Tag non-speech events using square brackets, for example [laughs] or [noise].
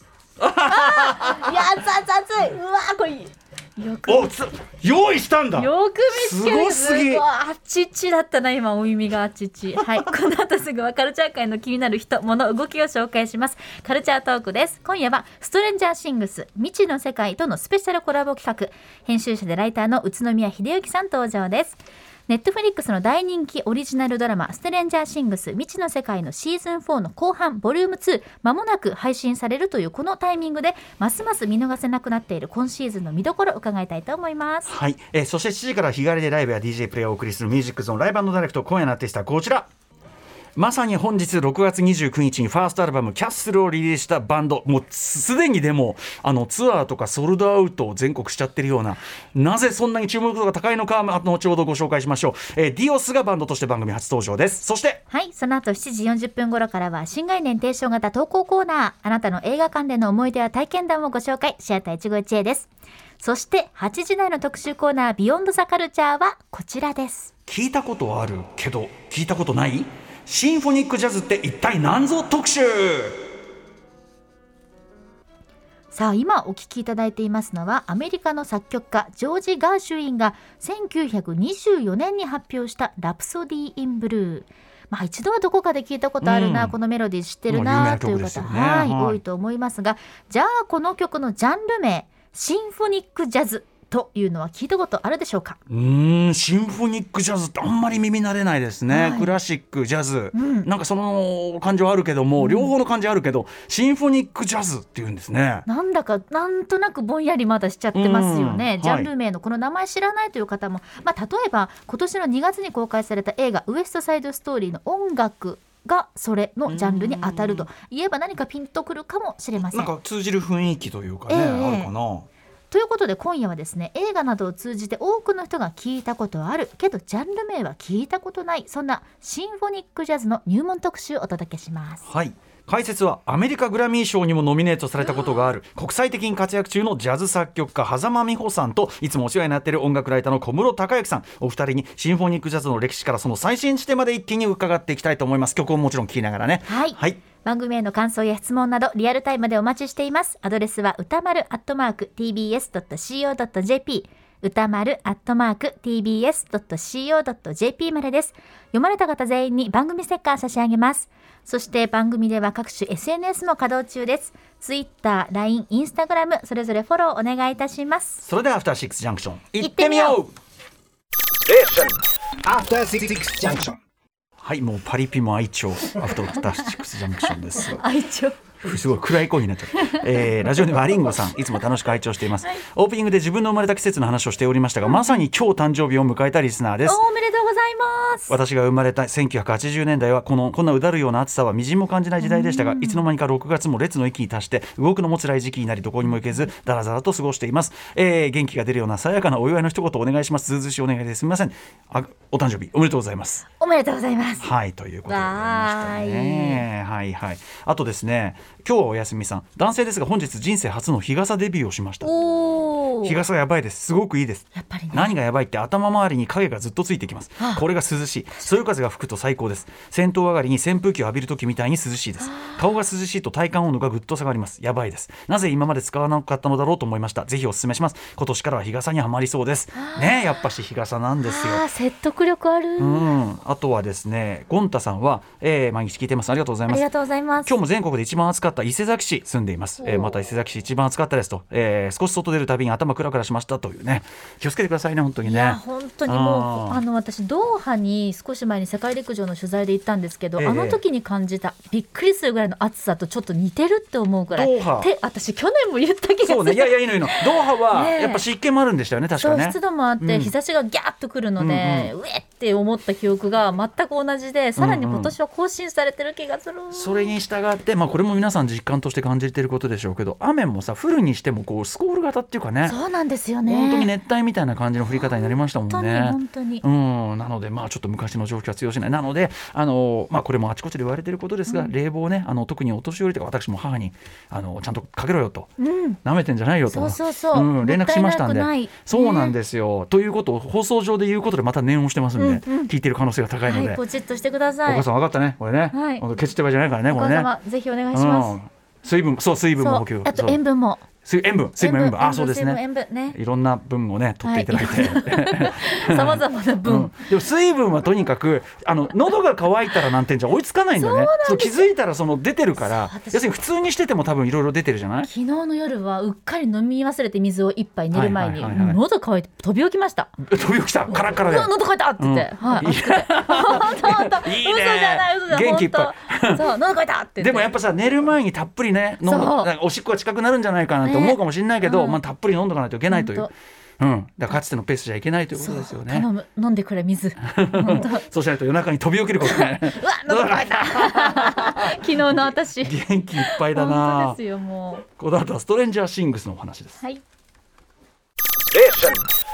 いや暑い暑い暑いうわーこれよくおつ用意したんだよく見つけるすごすぎごいあっちっちだったな今お耳があっちっち [laughs] はいこの後すぐはカルチャー界の気になる人物動きを紹介しますカルチャートークです今夜はストレンジャーシングス未知の世界とのスペシャルコラボ企画編集者でライターの宇都宮秀幸さん登場ですネットフリックスの大人気オリジナルドラマ「ストレンジャーシングス未知の世界」のシーズン4の後半ボリューム2まもなく配信されるというこのタイミングでますます見逃せなくなっている今シーズンの見どころ伺いたいと思います。はい、えーそして7時から日帰りでライブや DJ プレイをお送りするミュージックゾーンライブダイレクト今夜のアーティストはこちらまさに本日6月29日にファーストアルバム「キャッスル」をリリースしたバンドもうすでにでもあのツアーとかソールドアウトを全国しちゃってるようななぜそんなに注目度が高いのかまあ後ほどご紹介しましょう、えーディオスがバンドとして番組初登場ですそしてはい、その後7時40分頃からは新概念提唱型投稿コーナー。あなたの映画関連の思い出や体験談をご紹介、シアター一期一会です。そして8時台の特集コーナー、ビヨンドザカルチャーはこちらです。聞いたことはあるけど聞いたことないシンフォニックジャズって一体何ぞ特集さあ今お聞きいただいていますのはアメリカの作曲家ジョージ・ガーシュウィンが1924年に発表した「ラプソディ・イン・ブルー」。まあ、一度はどこかで聞いたことあるな、うんこのメロディー知ってるまあ有名な、なとい曲うです方、よねはいはい多いと思いますがじゃあこの曲のジャンル名シンフォニック・ジャズというのは聞いたことあるでしょうかうーんシンフォニックジャズってあんまり耳慣れないですね、はいクラシックジャズ、んなんかその感じはあるけども、両方の感じあるけどシンフォニックジャズっていうんですねなんだかなんとなくぼんやりまだしちゃってますよね、うんジャンル名のこの名前知らないという方も、まあ、例えば今年の2月に公開された映画「ウエスト・サイド・ストーリー」の音楽がそれのジャンルに当たると言えば何かピンとくるかもしれませなんん。か通じる雰囲気というかね、ええあるかなとということで今夜はですね映画などを通じて多くの人が聞いたことあるけどジャンル名は聞いたことないそんなシンフォニックジャズの入門特集をお届けします。はい解説はアメリカグラミー賞にもノミネートされたことがある国際的に活躍中のジャズ作曲家狭間美穂さんといつもお世話になっている音楽ライターの小室孝之さんお二人にシンフォニックジャズの歴史からその最新地点まで一気に伺っていきたいと思います曲をもちろん聴きながらねはい、はい番組への感想や質問などリアルタイムでお待ちしていますアドレスは歌丸アットマーク tbs.co.jp 歌丸アットマーク tbs.co.jp までです読まれた方全員に番組ステッカー差し上げますそして番組では各種 SNS も稼働中ですツイッター、LINE、インスタグラムそれぞれフォローお願いいたしますそれではアフターシックスジャンクション行行っっててみみよよう After Six Junction. はいもうパリピも愛鳥アフターシックスジャンクションです [laughs] 愛情すごい暗い声になっちゃった、えーラジオネームアリンゴさんいつも楽しく拝聴しています、オープニングで自分の生まれた季節の話をしておりましたがまさに今日誕生日を迎えたリスナーですおめでとうございます私が生まれた1980年代はこのこんなうだるような暑さはみじんも感じない時代でしたがいつの間にか6月も列の域に達して動くのも辛い時期になりどこにも行けずだらだらと過ごしています、えー元気が出るようなさやかなお祝いの一言お願いしますずうずうしいお願いですすみませんあお誕生日おめでとうございますおめでとうございますはいということでございましたね。はいはい。あとですね、今日はお休みさん、男性ですが本日人生初の日傘デビューをしました。おお日傘やばいです。すごくいいです。やっぱりね何がやばいって頭周りに影がずっとついてきます。これが涼しい。そよ風が吹くと最高です。戦闘上がりに扇風機を浴びる時みたいに涼しいです。顔が涼しいと体感温度がぐっと下がります。やばいです。なぜ今まで使わなかったのだろうと思いました。ぜひお勧めします。今年からは日傘にはまりそうです。ねえやっぱし日傘なんですよ。あー説得力ある、うん、あとはですね、ゴンタさんは、えー毎日聞いてます。ありがとうございあまりすが。とうございます今日も全国で一番暑かった伊勢崎市住んでいます。えーまた伊勢崎市一番暑かったですと、えー少し外出るたびに頭クラクラしましたというね。気をつけてくださいね、本当にいやね。本当にもうあーあの私ドーハに少し前に世界陸上の取材で行ったんですけど、ええあの時に感じたびっくりするぐらいの暑さとちょっと似てるって思うぐらいドーハて私去年も言った気がするそうね、いやいやいいのいいの。ドーハはねえやっぱ湿気もあるんでしたよね、確そかうね湿。度もあって、うん日差しがギャーッとくるので、うえって思った記憶が全く同じでさらに今年は更新されてる気がする、それに従って、まあ、これも皆さん実感として感じていることでしょうけど、雨もさ、降るにしてもこうスコール型っていうかね、そうなんですよね本当に熱帯みたいな感じの降り方になりましたもんね。本当に本当に、うん、なので、まあ、ちょっと昔の状況は通用しない、なので、あのまあ、これもあちこちで言われていることですが、冷房ねあの、特にお年寄りとか、私も母にあのちゃんとかけろよと、うんなめてんじゃないよと、そうそうそう、ん、連絡しましたんで、もったいなくないそうなんねですよ。ということを放送上で言うことで、また念をしてますんで、うんうん聞いてる可能性が高いので、はい、おポチッとしてください母さん、分かったね、これね、はい本当ケチってばじゃないからね、おこれ母ね。様、ぜひお願いします。うん水分そう水分そもう補給あとそう塩分も。水塩分水分塩分あそうです塩分ね塩分ね。いろんな分をね取っていただいて、さまざまなう分ん。、でも水分はとにかくあの喉が渇いたらなんてんじゃ追いつかないんだよねそう気づいたらその出てるからそう私要するに普通にしてても多分いろいろ出てるじゃない [laughs] 昨日の夜はうっかり飲み忘れて水を一杯寝る前に、はいはいはいはいもう喉乾いて飛び起きました。飛び起きたカラッカラうでわ喉乾いたって言って、うんはい。暑くて本当本当。いいね嘘じゃない嘘じゃない。元気いっぱ本当そう喉乾いたって言って。でもやっぱさ寝る前にたっぷりね飲むそうなんかおしっこが近くなるんじゃないかなって思うかもしれないけど、ねうんまあ、たっぷり飲んどかないといけないという本、うん、だからかつてのペースじゃいけないということですよね頼む飲んでくれ水。本当。うわそうしないと夜中に飛び起きること [laughs] ね喉乾いた。昨日の私。 [laughs] 元気いっぱいだ本当なですよもう。この後はストレンジャーシングスのお話ですはい。